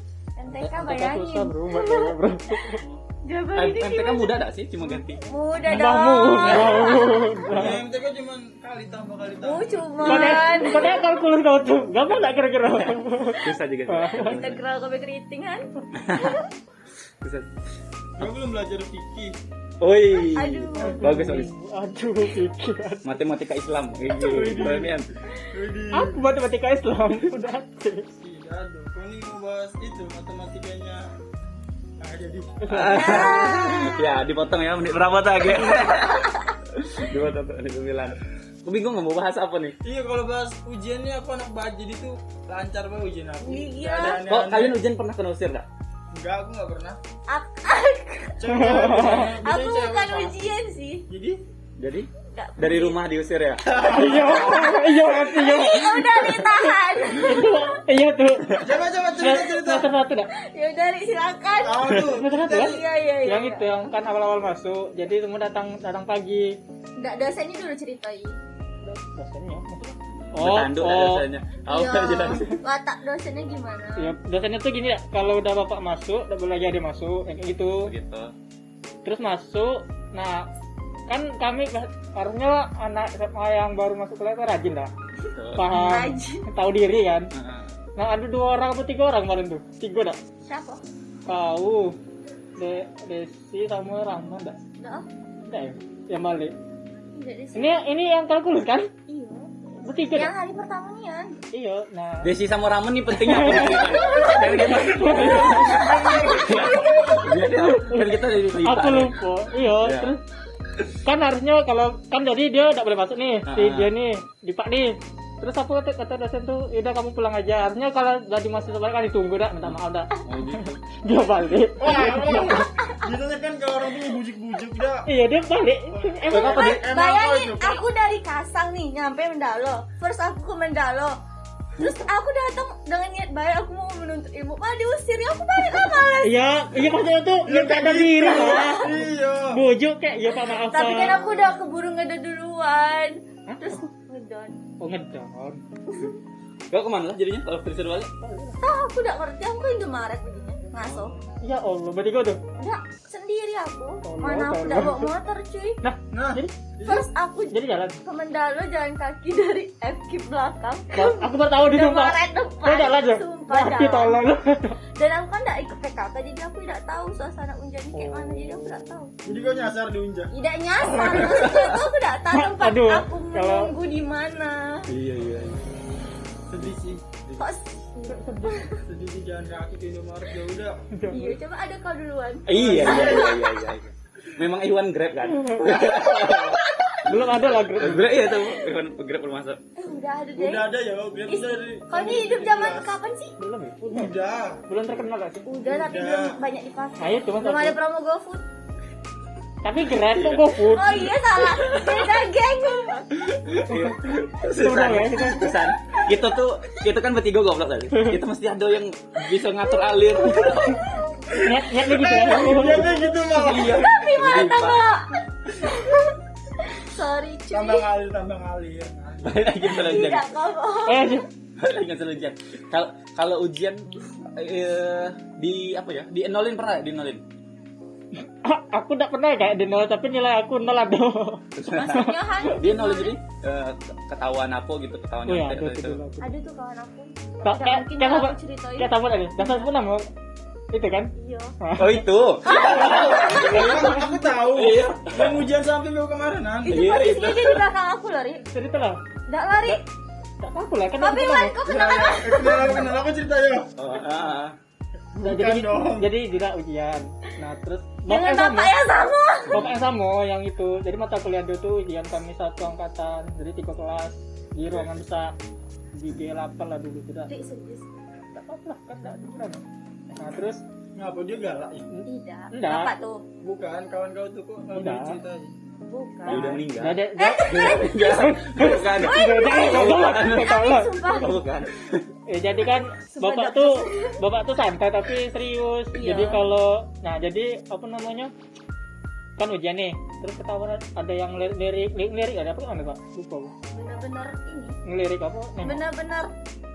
MTK Kakak susah, bayangin. Bro. Mbak, Bro, bro. Jawaban Eh, ini MTK muda gak sih cuma ganti muda Mbahmu. dong. ya MTK cuman kali tambah kali Mu tambah Kodek, cuman kodek kalkulus kau tuh. Gampang enggak kira-kira? bisa juga integral kopi keriting kan. bisa gue belum belajar fikih oi Aduh. bagus bagus Aduh, pikir. matematika Islam Iya, keren. jadi Aku matematika Islam udah asik. tidak ada kau ini mau bahas itu matematikanya ah jadi ya dipotong ya menit berapa tadi dipotong tuh, menit sembilan aku bingung mau bahas apa nih iya kalau bahas ujiannya aku anak bajet jadi tuh lancar banget ujian aku Iya. kok kalian ujian pernah kena usir nggak enggak aku nggak pernah Ak- Cewek- biasanya Aku cewek bukan pernah. ujian sih. jadi jadi Nggak dari rumah diusir ya Iya, iya, iya. Ih, Ya udah ditahan. Itu, iya tuh. coba coba cerita cerita Semester satu dah. Ya udah Ri, silakan. tahu tuh Semester satu ya? kan? Iya iya iya. Yang itu yang kan awal-awal masuk, jadi semua datang datang pagi. Enggak dosennya dulu ceritain. Dosennya, maksudnya? oh, Oh, bertanduk ada oh, usirnya oh, jelas Iya. Watak dosennya gimana? ya, dosennya tuh gini Oh, ya, kalau udah bapak masuk, udah boleh jadi masuk, yang kayak gitu. gitu Terus masuk, Nah, kan kami karena anak SMA yang baru masuk kuliah itu rajin dah. Betul. Paham, Rajin. tahu diri kan. Nah, Nah, ada dua orang atau tiga orang kemarin tuh. Tiga dah. Siapa? Tahu. De Desi sama Rahma dah. Dah. Dah ya. Yang balik. Enggak deh. Ini ini yang kalkulus kan? Iya. Bertiga dah. Yang hari pertama nih kan. Iya. Nah, Desi sama Ramen nih pentingnya apa? nih? Dari kita Jadi kan kita dari berita. aku lupa. Iya, Ya. terus kan harusnya kalau kan jadi dia tidak boleh masuk nih si Ah. dia nih di pak nih terus aku kata, kata dosen tuh udah kamu pulang aja harusnya kalau jadi masih sebalik kan ditunggu dah minta maaf dah Oh, gitu. dia balik Biasanya kan kalau orang tuh bujuk-bujuk dah. iya dia balik emang Kenapa dia? Emang Bayangin kau juga. aku dari Kasang nih nyampe Mendalo. First aku ke Mendalo. Terus aku datang dengan niat baik aku mau menuntut ilmu. Malah diusir ya aku balik lah malas. iya iya maksudnya tuh dia tak ada diri lah gitu. Iya. bujuk kayak ya pak maaf Tapi kan Pak." aku udah keburu ngedon duluan. Terus ngedon. oh ngedon Kau kemana lah jadinya kalau Freezer balik? Tahu Ah, aku udah ngerti aku kan Indomaret begini. Ngaso. ya allah bertiga tuh Enggak, sendiri aku. Tolong, Mana aku tolong. udah bawa motor cuy. nah Nah, jadi First aku jadi jalan ke Mendalo jalan kaki dari FK belakang. Ba- aku baru tahu di sumpah Indomaret depan. Kau jalan tuh Sumpah Mati jalan. tolong dan aku kan tidak ikut PKK jadi aku tidak tahu suasana unjani kayak mana jadi aku tidak tahu jadi kau nyasar di unja. tidak nyasar maksudnya tuh aku tidak tahu tempat Oh. Aduh, aku kalau- menunggu di mana Iya iya. Sedih sih. kok s- Sedih sih jalan kaki ke Indomaret ya udah. iya coba ada kau duluan Iya iya iya iya. iya. Memang Iwan Grab kan? belum ada lah grup Grab ya tuh Iwan Grab belum masuk. eh, udah ada deh Udah ada ya, gue Is, bisa dari. kau ini hidup zaman kapan sih belum ya Udah. belum terkenal gak sih udah tapi Udah. belum banyak dipakai saya cuma belum satu. ada promo GoFood tapi grab kok gue food oh iya salah beda geng Susan, Udah, ya. Susan, Iya. kita tuh kita kan bertiga goblok tadi. Kita mesti ada yang bisa ngatur alir. niat niat lagi Dia grab kayak gitu Eh, ya? malah. Iya. tapi mana tambah sorry Tambah cuy ngalir, tambah ngalir. Balik lagi ke Iya, lonjang. tidak kau bohong eh Balik lagi ke lonjang. Kalau kalau ujian eh, di apa ya? Di nolin pernah ya? di nolin. a- Ah, aku tidak pernah kayak di nol tapi nilai aku nol ada maksudnya Han Dia nolin jadi eh, ketahuan apa gitu oh ketahuan ya nyontek aduh atau itu. sedih aku ada tuh kawan aku Kak, tidak kayak mungkin kayak kalau apa aku ceritain kayak apa tadi dasar pun nama itu kan iya Oh itu. Emang aku tahu. Iya. Yang ujian samping gue kemarin Nan. Itu Iya, posisinya itu. dia di belakang aku lari. cerita lah Enggak lari. tak apa lah kan aku Tapi pernah. Wan, kok Ya, kenapa? ya, eh, Kenal aku, kenal aku cerita ya. Oh, ah, ah. Nah, Bukan jadi dong. jadi tidak ujian nah terus Dengan bapaknya sama bapak ya. yang sama. bapaknya sama yang itu jadi mata kuliah dulu tuh ujian kami satu angkatan jadi tiga kelas di ruangan besar di G8 lah dulu tidak Dik, serius. tidak apa lah kan tidak ada kurang. nah terus Ngapa dia galak ya? Tidak. Enggak. Bapak tuh. Bukan, kawan kau tuh kok nggak Udah. boleh ceritain. Ya Bukan. Dia udah Ya. meninggal. Nggak ada Eh, Bukan. Bukan. Iya. Amin, sumpah. Bukan. Ya, jadi kan Sumpah, bapak Dok. tuh bapak tuh santai tapi serius. Iya. Jadi kalau nah jadi apa namanya? Kan ujian nih. Terus ketahuan ada yang lirik lirik lirik, lirik ada apa namanya, Pak? Lupa. Bu. Benar-benar ini. Ngelirik apa? Nengok. Benar-benar.